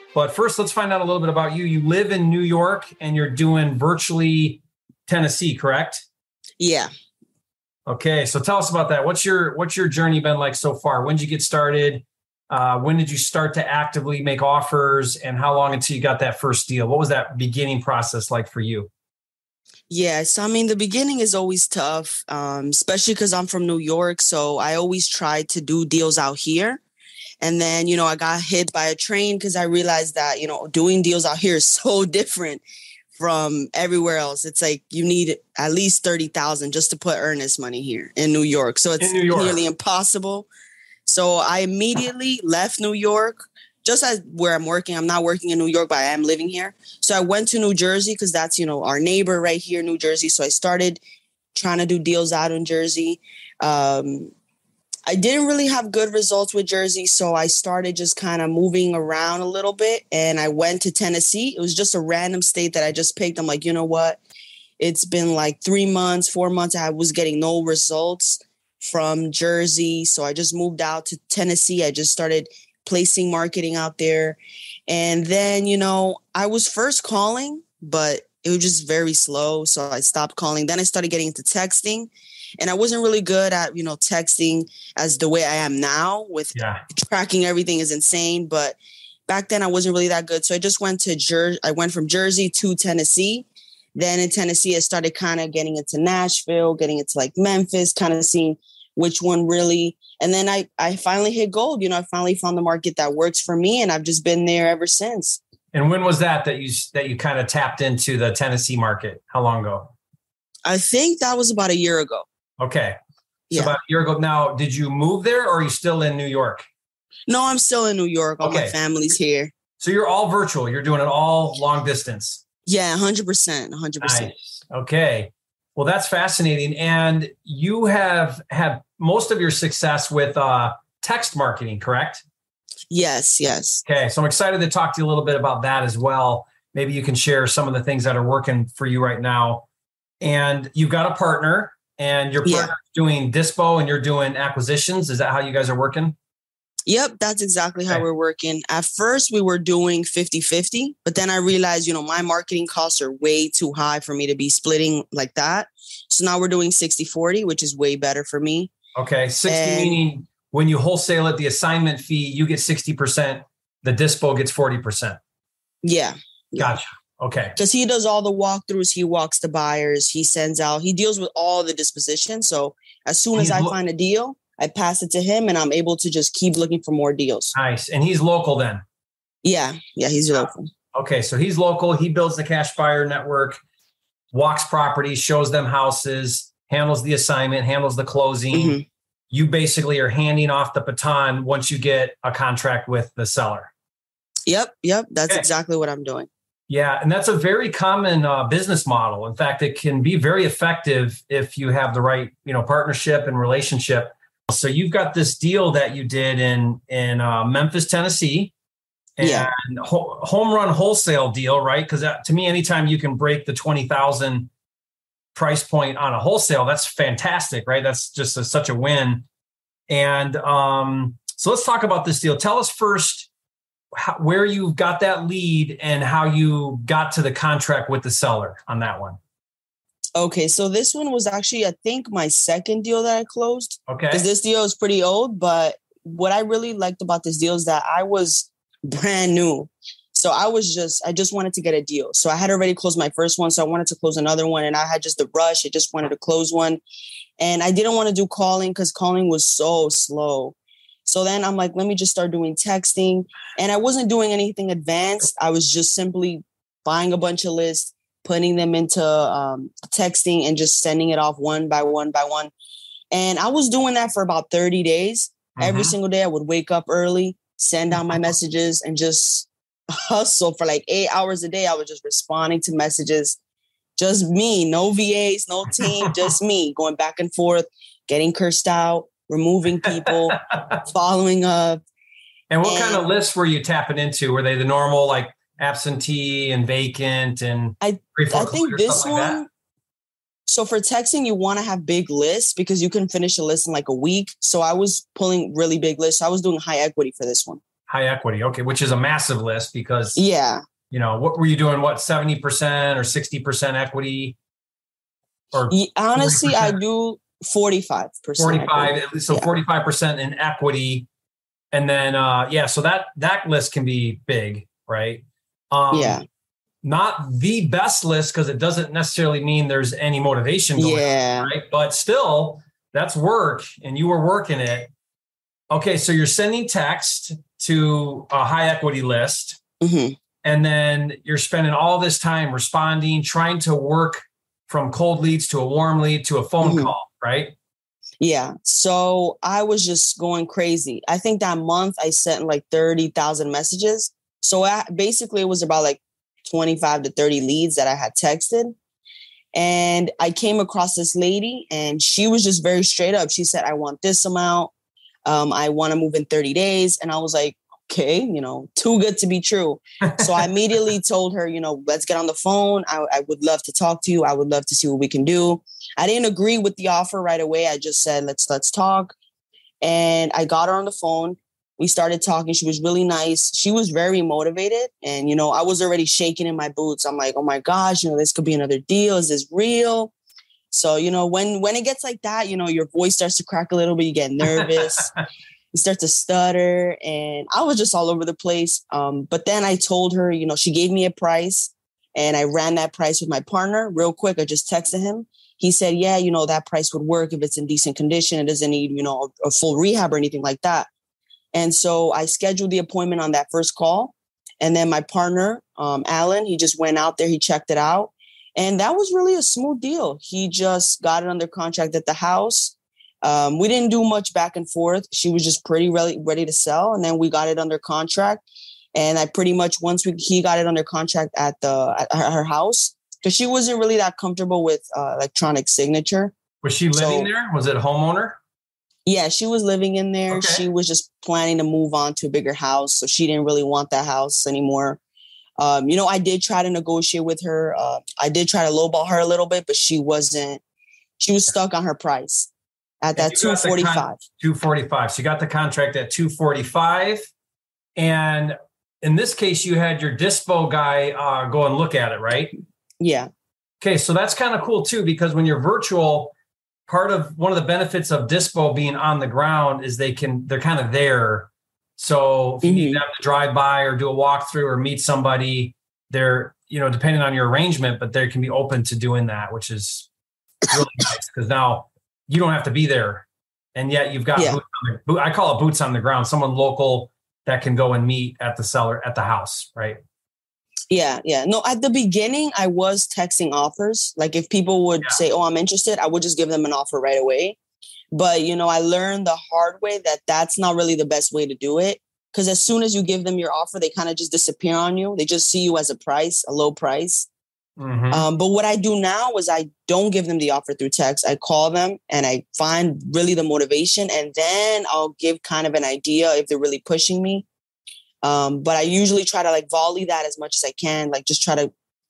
But first, let's find out a little bit about you. You live in New York and you're doing virtually Tennessee, correct? Yeah. Okay, so tell us about that. What's your what's your journey been like so far? When did you get started? Uh, when did you start to actively make offers, and how long until you got that first deal? What was that beginning process like for you? Yeah, so I mean, the beginning is always tough, um, especially because I'm from New York. So I always try to do deals out here. And then, you know, I got hit by a train because I realized that, you know, doing deals out here is so different from everywhere else. It's like you need at least 30,000 just to put earnest money here in New York. So it's nearly impossible. So I immediately left New York, just as where I'm working. I'm not working in New York, but I am living here. So I went to New Jersey because that's, you know, our neighbor right here, New Jersey. So I started trying to do deals out in Jersey. Um, I didn't really have good results with Jersey, so I started just kind of moving around a little bit. And I went to Tennessee. It was just a random state that I just picked. I'm like, you know what? It's been like three months, four months. I was getting no results from Jersey, so I just moved out to Tennessee. I just started placing marketing out there, and then you know I was first calling, but it was just very slow. So I stopped calling. Then I started getting into texting and I wasn't really good at, you know, texting as the way I am now with Yeah, tracking everything is insane. But back then I wasn't really that good. So I just went to Jersey. I went from Jersey to Tennessee. Then in Tennessee, I started kind of getting into Nashville, getting into like Memphis, kind of seeing which one really. And then I, I finally hit gold. You know, I finally found the market that works for me, and I've just been there ever since. and when was that that you that you kind of tapped into the Tennessee market? How long ago? I think that was about a year ago. Okay, so Yeah. about a year ago. Now, did you move there, or are you still in New York? No, I'm still in New York. All my Okay. family's here. So you're all virtual. You're doing it all long distance. Yeah, hundred percent, hundred percent. Nice. Okay. Well, that's fascinating. And you have had most of your success with uh, text marketing, correct? Yes, yes. Okay. So I'm excited to talk to you a little bit about that as well. Maybe you can share some of the things that are working for you right now. And you've got a partner, and your Yeah. partner's doing dispo and you're doing acquisitions. Is that how you guys are working? Yep, that's exactly how Okay. we're working. At first, we were doing 50 50, but then I realized, you know, my marketing costs are way too high for me to be splitting like that. So now we're doing 60 40, which is way better for me. Okay. 60 And- meaning when you wholesale it, the assignment fee, you get 60%, the dispo gets 40%. Yeah. Yeah. Gotcha. Okay. Because he does all the walkthroughs, he walks the buyers, he sends out, he deals with all the disposition. So as soon as He's I lo- find a deal, I pass it to him and I'm able to just keep looking for more deals. Nice. And he's local then. Yeah. Yeah. He's local. Okay, so he's local. He builds the cash buyer network, walks properties, shows them houses, handles the assignment, handles the closing. Mhm. You basically are handing off the baton once you get a contract with the seller. Yep. Yep. That's Okay. exactly what I'm doing. Yeah, and that's a very common uh, business model. In fact, it can be very effective if you have the right, you know, partnership and relationship. So you've got this deal that you did in in uh, Memphis, Tennessee, and Yeah. ho- home run wholesale deal, right? Because to me, anytime you can break the twenty thousand price point on a wholesale, that's fantastic, right? That's just a, such a win. And um, so let's talk about this deal. Tell us first how, where you got that lead and how you got to the contract with the seller on that one. Okay, so this one was actually, I think, my second deal that I closed. Okay. Because this deal is pretty old, but what I really liked about this deal is that I was brand new. So I was just, I just wanted to get a deal. So I had already closed my first one. So I wanted to close another one. And I had just the rush. I just wanted to close one. And I didn't want to do calling because calling was so slow. So then I'm like, let me just start doing texting. And I wasn't doing anything advanced. I was just simply buying a bunch of lists, putting them into um, texting and just sending it off one by one by one. And I was doing that for about 30 days. Every Mhm. single day, I would wake up early, send out my messages, and just hustle for like eight hours a day. I was just responding to messages. Just me, no VAs, no team, just me going back and forth, getting cursed out, removing people, following up. and what kind of lists were you tapping into? Were they the normal like absentee and vacant and I- I think this stuff like that? one, So for texting, you want to have big lists because you can finish a list in like a week. So I was pulling really big lists. I was doing high equity for this one. High equity, okay, which is a massive list because yeah, you know what were you doing? What seventy percent or sixty percent equity? Or honestly, 40%? I do forty five percent. Forty five, so forty five percent in equity, and then uh yeah, so that that list can be big, right? Um, yeah not the best list because it doesn't necessarily mean there's any motivation going yeah. on, right? But still, that's work and you were working it. Okay, so you're sending text to a high equity list. Mm-hmm. And then you're spending all this time responding, trying to work from cold leads to a warm lead to a phone mm-hmm. call, right? Yeah. So I was just going crazy. I think that month I sent like 30,000 messages. So I, basically, it was about like 25 to 30 leads that I had texted. And I came across this lady and she was just very straight up. She said, I want this amount. Um, I want to move in 30 days. And I was like, okay, you know, too good to be true. so I immediately told her, you know, let's get on the phone. I, I, would love to talk to you. I would love to see what we can do. I didn't agree with the offer right away. I just said, let's let's talk. And I got her on the phone we started talking. She was really nice. She was very motivated. And, you know, I was already shaking in my boots. I'm like, oh my gosh, you know, this could be another deal. Is this real? So, you know, when when it gets like that, you know, your voice starts to crack a little bit, you get nervous, you start to stutter. And I was just all over the place. Um, but then I told her, you know, she gave me a price and I ran that price with my partner real quick. I just texted him. He said, Yeah, you know, that price would work if it's in decent condition. It doesn't need, you know, a full rehab or anything like that. And so I scheduled the appointment on that first call. And then my partner, um, Alan, he just went out there, he checked it out. And that was really a smooth deal. He just got it under contract at the house. Um, we didn't do much back and forth. She was just pretty ready, ready to sell. And then we got it under contract. And I pretty much, once we, he got it under contract at the, at her house, because she wasn't really that comfortable with uh, electronic signature. Was she living so, there? Was it a homeowner? Yeah, she was living in there. Okay. She was just planning to move on to a bigger house. So she didn't really want that house anymore. Um, you know, I did try to negotiate with her. Uh, I did try to lowball her a little bit, but she wasn't, she was stuck on her price at that 245. Con- 245. So you got the contract at 245. And in this case, you had your dispo guy uh, go and look at it, right? Yeah. Okay. So that's kind of cool too, because when you're virtual, part of one of the benefits of dispo being on the ground is they can they're kind of there so if you mm-hmm. need them to drive by or do a walkthrough or meet somebody they're you know depending on your arrangement but they can be open to doing that which is really nice because now you don't have to be there and yet you've got yeah. the, i call it boots on the ground someone local that can go and meet at the seller at the house right yeah, yeah. No, at the beginning, I was texting offers. Like if people would yeah. say, "Oh, I'm interested," I would just give them an offer right away. But you know, I learned the hard way that that's not really the best way to do it. Because as soon as you give them your offer, they kind of just disappear on you. They just see you as a price, a low price. Mm-hmm. Um, but what I do now is I don't give them the offer through text. I call them and I find really the motivation, and then I'll give kind of an idea if they're really pushing me. Um, but I usually try to like volley that as much as I can, like just try to